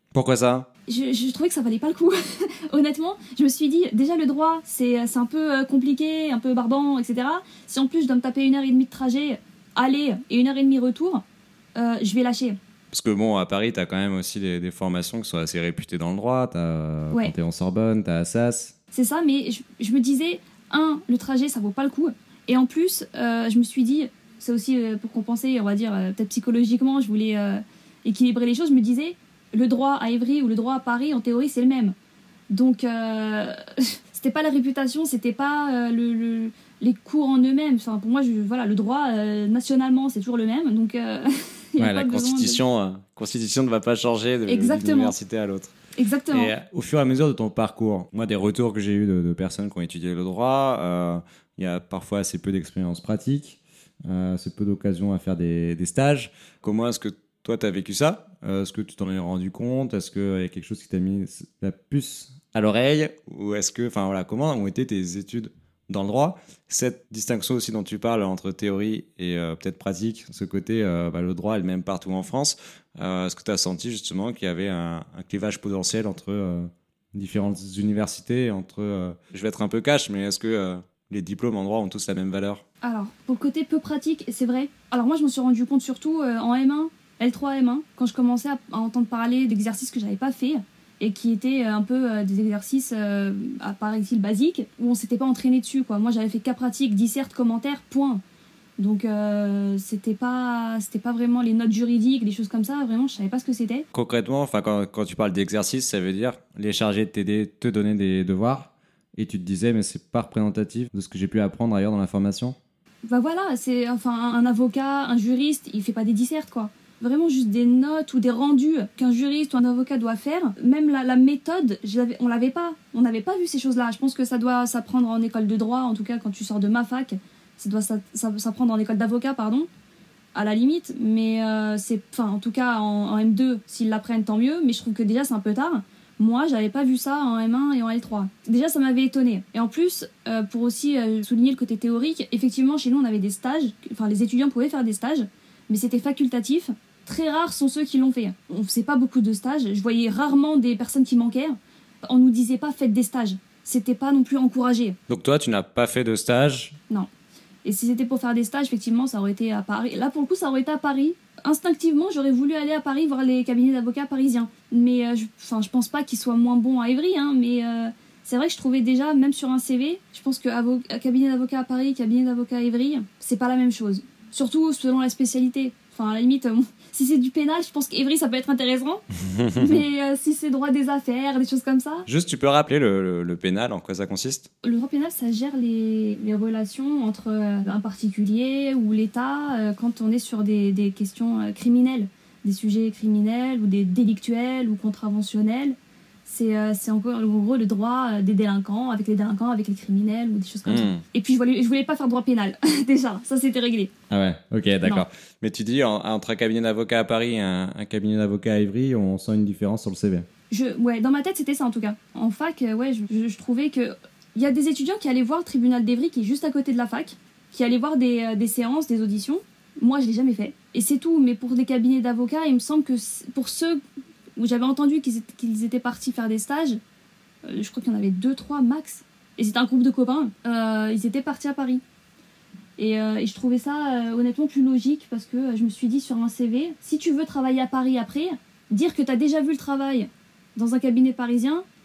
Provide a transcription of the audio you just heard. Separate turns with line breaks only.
Pourquoi ça?
Je, je trouvais que ça valait pas le coup. Honnêtement, je me suis dit, déjà le droit, c'est c'est un peu euh, compliqué, un peu barbant, etc. Si en plus je dois me taper une heure et demie de trajet, aller et une heure et demie retour, euh, je vais lâcher.
Parce que bon, à Paris, t'as quand même aussi des, des formations qui sont assez réputées dans le droit. T'as euh,
Ouais.
Panthéon Sorbonne, t'as Assas.
C'est ça, mais je, je me disais, un, le trajet, ça vaut pas le coup. Et en plus, euh, je me suis dit, c'est aussi euh, pour compenser, on va dire, euh, peut-être psychologiquement, je voulais euh, équilibrer les choses. Je me disais, le droit à Évry ou le droit à Paris, en théorie, c'est le même. Donc, euh, c'était pas la réputation, c'était pas euh, le, le- les cours en eux-mêmes. Enfin, pour moi, je, voilà, le droit, euh, nationalement, c'est toujours le même. Donc, euh,
Ouais, la
de-
constitution, constitution ne va pas changer de- d'une
Exactement.
université à l'autre.
Exactement.
Et au fur et à mesure de ton parcours, moi, des retours que j'ai eu de, de personnes qui ont étudié le droit, euh, il y a parfois assez peu d'expérience pratique, euh, assez peu d'occasion à faire des, des stages. Comment est-ce que toi, tu as vécu ça? Est-ce que tu t'en es rendu compte? Est-ce qu'il y a quelque chose qui t'a mis la puce à l'oreille? Ou est-ce que, enfin voilà, comment ont été tes études dans le droit? Cette distinction aussi dont tu parles entre théorie et euh, peut-être pratique, ce côté, euh, bah, le droit est le même partout en France. Euh, Est-ce que tu as senti justement qu'il y avait un, un clivage potentiel entre euh, différentes universités, entre, euh, je vais être un peu cash, mais est-ce que euh, les diplômes en droit ont tous la même valeur?
Alors, pour le côté peu pratique, c'est vrai. Alors moi, je me suis rendu compte surtout euh, en M1, L3 M1, quand je commençais à, entendre parler d'exercices que j'avais pas fait et qui étaient euh, un peu euh, des exercices, euh, à paraît-il, basiques, où on s'était pas entraîné dessus. Quoi. Moi, j'avais fait cas pratique, disserte, commentaire, point. Donc, euh, c'était pas, c'était pas vraiment les notes juridiques, des choses comme ça. Vraiment, je savais pas ce que c'était.
Concrètement, enfin, quand, quand tu parles d'exercice, ça veut dire les chargés de t'aider te donner des devoirs et tu te disais, mais c'est pas représentatif de ce que j'ai pu apprendre ailleurs dans la formation?
Bah voilà, c'est enfin un avocat, un juriste, il fait pas des dissertes quoi. Vraiment juste des notes ou des rendus qu'un juriste ou un avocat doit faire. Même la, méthode, je on l'avait pas. On n'avait pas vu ces choses-là. Je pense que ça doit s'apprendre en école de droit, en tout cas quand tu sors de ma fac. Ça doit s'a- s'a- s'apprendre en école d'avocat, pardon, à la limite. Mais euh, c'est, enfin en tout cas en, en M2, s'ils l'apprennent tant mieux. Mais je trouve que déjà c'est un peu tard. Moi, j'avais pas vu ça en M1 et en L3. Déjà, ça m'avait étonné. Et en plus, euh, pour aussi euh, souligner le côté théorique, effectivement, chez nous, on avait des stages. Enfin, les étudiants pouvaient faire des stages, mais c'était facultatif. Très rares sont ceux qui l'ont fait. On faisait pas beaucoup de stages. Je voyais rarement des personnes qui manquaient. On nous disait pas faites des stages. C'était pas non plus encouragé.
Donc toi, tu n'as pas fait de stage?
Et si c'était pour faire des stages, effectivement, ça aurait été à Paris. Là, pour le coup, ça aurait été à Paris. Instinctivement, j'aurais voulu aller à Paris voir les cabinets d'avocats parisiens. Mais euh, je, enfin, je pense pas qu'ils soient moins bons à Évry, hein, mais euh, c'est vrai que je trouvais déjà, même sur un CV, je pense que cabinet d'avocats à Paris, cabinet d'avocats à Évry, c'est pas la même chose. Surtout selon la spécialité. Enfin, à la limite, euh, si c'est du pénal, je pense qu'Evry, ça peut être intéressant. mais euh, si c'est droit des affaires, des choses comme ça,
Juste, tu peux rappeler le, le- le pénal, en quoi ça consiste?
Le droit pénal, ça gère les, les relations entre euh, un particulier ou l'État euh, quand on est sur des, des questions criminelles, des sujets criminels ou des délictuels ou contraventionnels. C'est euh, en gros le droit euh, des délinquants avec les délinquants, avec les criminels ou des choses comme ça.
Hmm.
Et puis je voulais, je voulais pas faire droit pénal, déjà, ça c'était réglé.
Ah ouais, ok, d'accord. Mais tu dis, en- entre un cabinet d'avocat à Paris et un, un cabinet d'avocat à Ivry, on sent une différence sur le CV.
Je, ouais, dans ma tête, c'était ça en tout cas. En fac, euh, ouais, je, je- je trouvais que. Il y a des étudiants qui allaient voir le tribunal d'Evry qui est juste à côté de la fac, qui allaient voir des, euh, des séances, des auditions. Moi, je l'ai jamais fait. Et c'est tout. Mais pour des cabinets d'avocats, il me semble que pour ceux où j'avais entendu qu'ils étaient, partis faire des stages, euh, je crois qu'il y en avait deux, trois max. Et c'était un groupe de copains. euh, ils étaient partis à Paris. Et, euh, et je trouvais ça honnêtement plus logique parce que je me suis dit sur un CV, si tu veux travailler à Paris après, dire que tu as déjà vu le travail dans un cabinet parisien,